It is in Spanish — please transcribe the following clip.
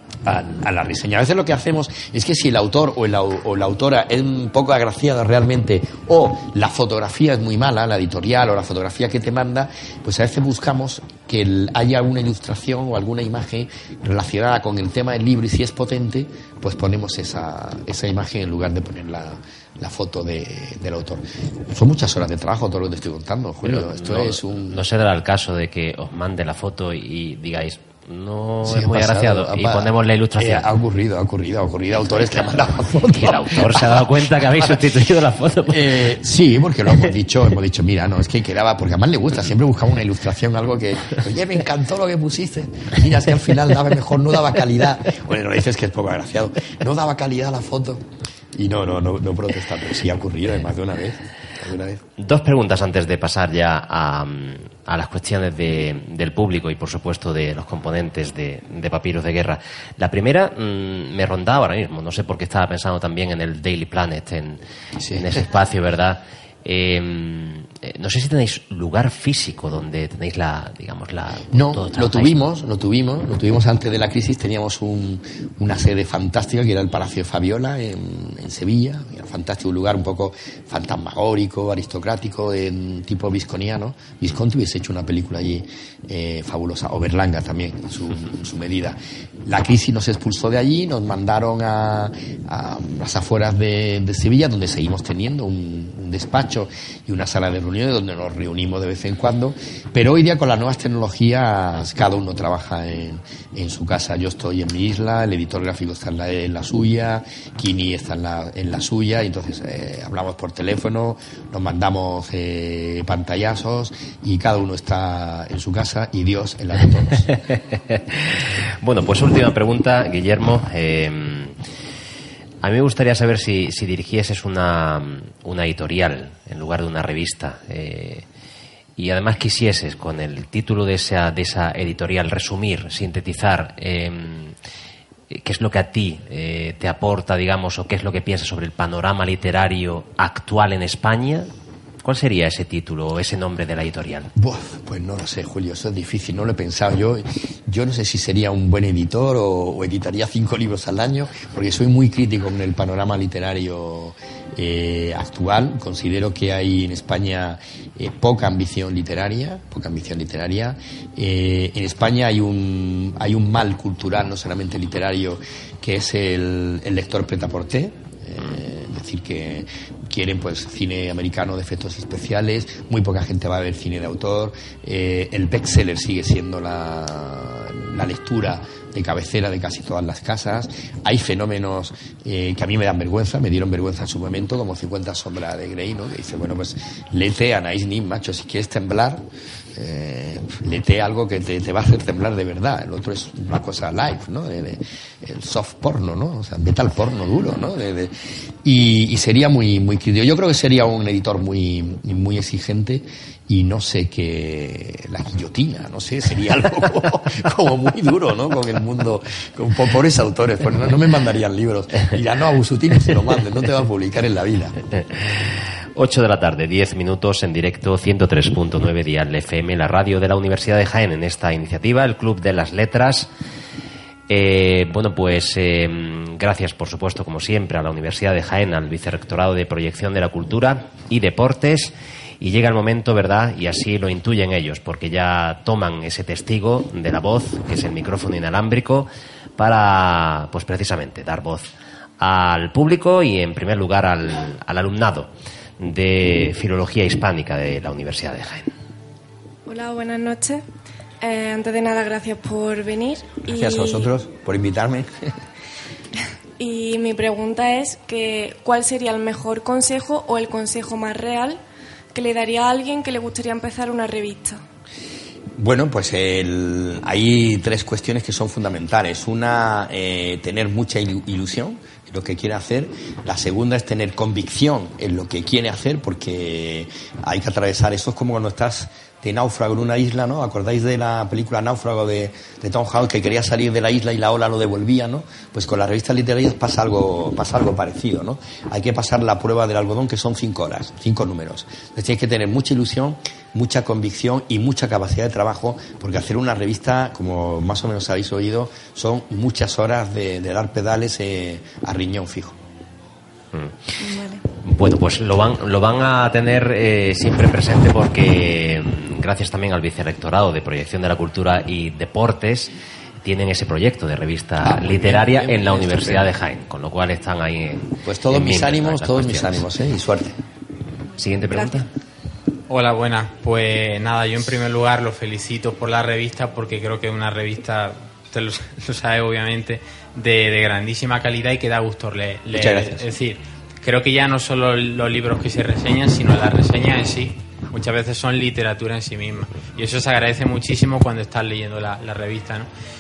a, a la reseña. A veces lo que hacemos es que si el autor o, el o la autora es un poco agraciada realmente o la fotografía es muy mala, la editorial o la fotografía que te manda, pues a veces buscamos que el- haya alguna ilustración o alguna imagen relacionada con el tema del libro y si es potente, pues ponemos esa, esa imagen en lugar de poner la, la foto de- del autor. Son muchas horas de trabajo todo lo que te estoy contando, Julio. Esto no, es un... no se dará el caso de que os mande la foto y digáis, no Sí, es muy pasado, agraciado, y ponemos la Eh, ilustración. ha ocurrido, ha ocurrido, ha ocurrido. Autores que han mandado fotos. y el autor se ha dado cuenta que habéis sustituido la foto. Eh, sí, porque lo hemos dicho, hemos dicho, mira, no, es que quedaba, porque además le gusta, siempre buscaba una ilustración, algo que, oye, me encantó lo que pusiste. Mira, si al final daba mejor, no daba calidad. Bueno, no dices que es poco agraciado. No daba calidad la foto. Y no, no, no, no protesta, pero sí ha ocurrido eh, más de una vez. De una vez. Dos preguntas antes de pasar ya a, a las cuestiones de- del público y, por supuesto, de los componentes de, de Papiros de Guerra. La primera mm, me rondaba ahora mismo, no sé por qué estaba pensando también en el Daily Planet, en, Sí. en ese espacio, ¿verdad? Eh, eh, no sé si tenéis lugar físico donde tenéis la, digamos, la... No, lo tuvimos, lo tuvimos, lo tuvimos antes de la crisis, teníamos un- una sede fantástica que era el Palacio de Fabiola en, en Sevilla, era un fantástico lugar un poco fantasmagórico, aristocrático, en tipo visconiano. Visconti hubiese hecho una película allí eh, fabulosa, o Berlanga también, en su, en su medida. La crisis nos expulsó de allí, nos mandaron a, a las afueras de, de Sevilla, donde seguimos teniendo un, un despacho y una sala de donde nos reunimos de vez en cuando. Pero hoy día con las nuevas tecnologías cada uno trabaja en, en su casa. Yo estoy en mi isla, el editor gráfico está en la, en la suya, Kini está en la, en la suya, entonces eh, hablamos por teléfono, nos mandamos eh, pantallazos y cada uno está en su casa y Dios en la de todos. Bueno, pues última pregunta, Guillermo. Eh, a mí me gustaría saber si, si dirigieses una, una editorial en lugar de una revista. eh, y además quisieses, con el título de esa, de esa editorial, resumir, sintetizar eh, qué es lo que a ti eh, te aporta, digamos, o qué es lo que piensas sobre el panorama literario actual en España, ¿cuál sería ese título o ese nombre de la editorial? Pues no lo sé, Julio, eso es difícil, no lo he pensado. Yo, yo no sé si sería un buen editor o, editaría cinco libros al año, porque soy muy crítico con el panorama literario eh, actual. Considero que hay en España eh, poca ambición literaria, poca ambición literaria. Eh, en España hay un, hay un mal cultural, no solamente literario, que es el, lector pretaporté. Es decir, que quieren pues cine americano de efectos especiales, muy poca gente va a ver cine de autor, eh, el bestseller sigue siendo la, lectura de cabecera de casi todas las casas. Hay fenómenos eh, que a mí me dan vergüenza, me dieron vergüenza en su momento, como 50 sombras de Grey, ¿no? Que dice, bueno, pues lete a Nice Nim, macho, si quieres temblar, eh, algo que te, te va a hacer temblar de verdad. El otro es una cosa live, ¿no? El soft porno, ¿no? O sea, metal porno duro, ¿no? Y, sería muy, muy crítico. Yo creo que sería un editor muy, muy exigente y no sé qué, la guillotina, no sé, sería algo como, muy duro, ¿no? Con el mundo, con po- pobres autores, pues no, me mandarían libros. Y ya no, a Busutín se lo manden, no te va a publicar en la vida. 8 de la tarde, 10 minutos en directo, 103.9 Dial FM, la radio de la Universidad de Jaén en esta iniciativa, el Club de las Letras. Eh, bueno, pues eh, gracias, por supuesto, como siempre, a la Universidad de Jaén, al Vicerrectorado de Proyección de la Cultura y Deportes. Y llega el momento, ¿verdad? Y así lo intuyen ellos, porque ya toman ese testigo de la voz, que es el micrófono inalámbrico, para, pues precisamente, dar voz al público y, en primer lugar, al, al alumnado de Filología Hispánica de la Universidad de Jaén. Hola, buenas noches. Eh, antes de nada, gracias por venir. Gracias y, a vosotros por invitarme. Y mi pregunta es que ¿cuál sería el mejor consejo o el consejo más real que le daría a alguien que le gustaría empezar una revista? Bueno, pues el- hay tres cuestiones que son fundamentales. Una, eh, tener mucha ilu- ilusión lo que quiere hacer. La segunda es tener convicción en lo que quiere hacer, porque hay que atravesar. Eso es como cuando estás de náufrago en una isla, ¿no? ¿Acordáis de la película Náufrago de, de Tom Hanks que quería salir de la isla y la ola lo devolvía, ¿no? Pues con las revistas literarias pasa algo, pasa algo parecido, ¿no? Hay que pasar la prueba del algodón que son cinco horas, cinco números. Entonces tienes que tener mucha ilusión, mucha convicción y mucha capacidad de trabajo, porque hacer una revista, como más o menos habéis oído, son muchas horas de, dar pedales eh, a riñón fijo. Vale. Bueno, pues lo van, lo van a tener eh, siempre presente porque, mm, gracias también al Vicerrectorado de Proyección de la Cultura y Deportes, tienen ese proyecto de revista Ah, literaria bien, muy en la bien, Universidad de estupendo. Jaén, con lo cual están ahí. en- Pues todos en mis miembros, ánimos, todos mis cuestiones. ánimos, ¿eh? Y suerte. Siguiente pregunta. Hola, buenas. Pues nada, yo en primer lugar los felicito por la revista porque creo que es una revista, usted lo, lo sabe obviamente, de, de grandísima calidad y que da gusto leer. Muchas gracias. Es decir, creo que ya no solo los libros que se reseñan, sino las reseñas en sí. Muchas veces son literatura en sí misma. Y eso se agradece muchísimo cuando estás leyendo la, la revista, ¿no?